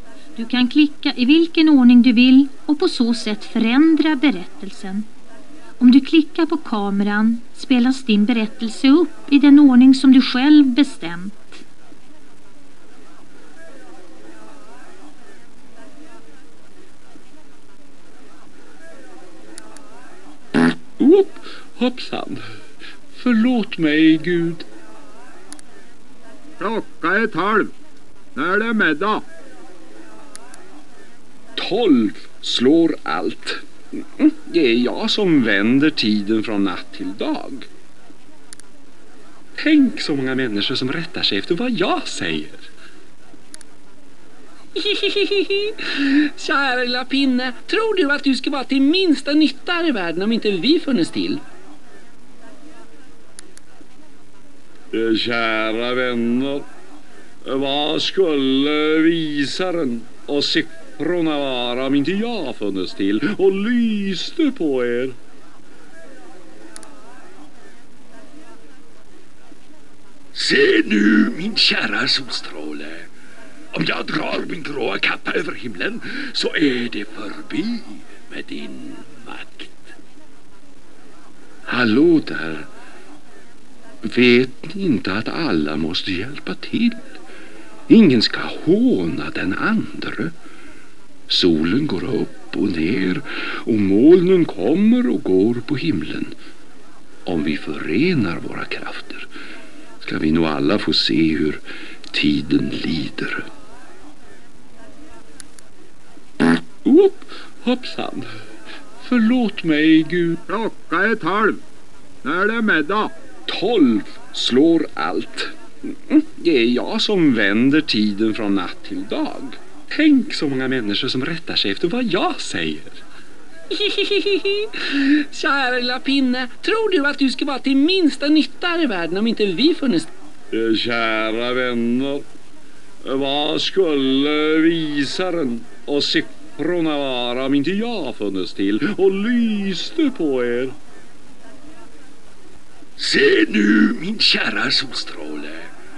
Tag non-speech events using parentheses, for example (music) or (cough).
Du kan klicka i vilken ordning du vill och på så sätt förändra berättelsen. Om du klickar på kameran spelas din berättelse upp i den ordning som du själv bestämt. Upp, hoppsan. Förlåt mig, Gud. Klocka är tolv. Nu är det middag. Tolv slår allt. Mm, det är jag som vänder tiden från natt till dag. Tänk så många människor som rättar sig efter vad jag säger. (laughs) Kära lilla pinne, tror du att du ska vara till minsta nytta här i världen om inte vi funnits till? Eh, kära vänner, vad skulle visaren och siffrorna vara om inte jag funnits till och lyste på er? Se nu, min kära solstråle. Om jag drar min gråa kappa över himlen så är det förbi med din makt. Hallå där. Vet ni inte att alla måste hjälpa till? Ingen ska håna den andre. Solen går upp och ner och molnen kommer och går på himlen. Om vi förenar våra krafter ska vi nog alla få se hur tiden lider. Upp, hoppsan. Förlåt mig, Gud. Klockan är tolv. Nu är det middag. Tolv slår allt. Mm, det är jag som vänder tiden från natt till dag. Tänk så många människor som rättar sig efter vad jag säger. (laughs) Kära lilla pinne, tror du att du ska vara till minsta nytta här i världen om inte vi funnits eh, Kära vänner, vad skulle visaren och siffrorna vara om inte jag funnits till och lyste på er? Se nu, min kära solstråle.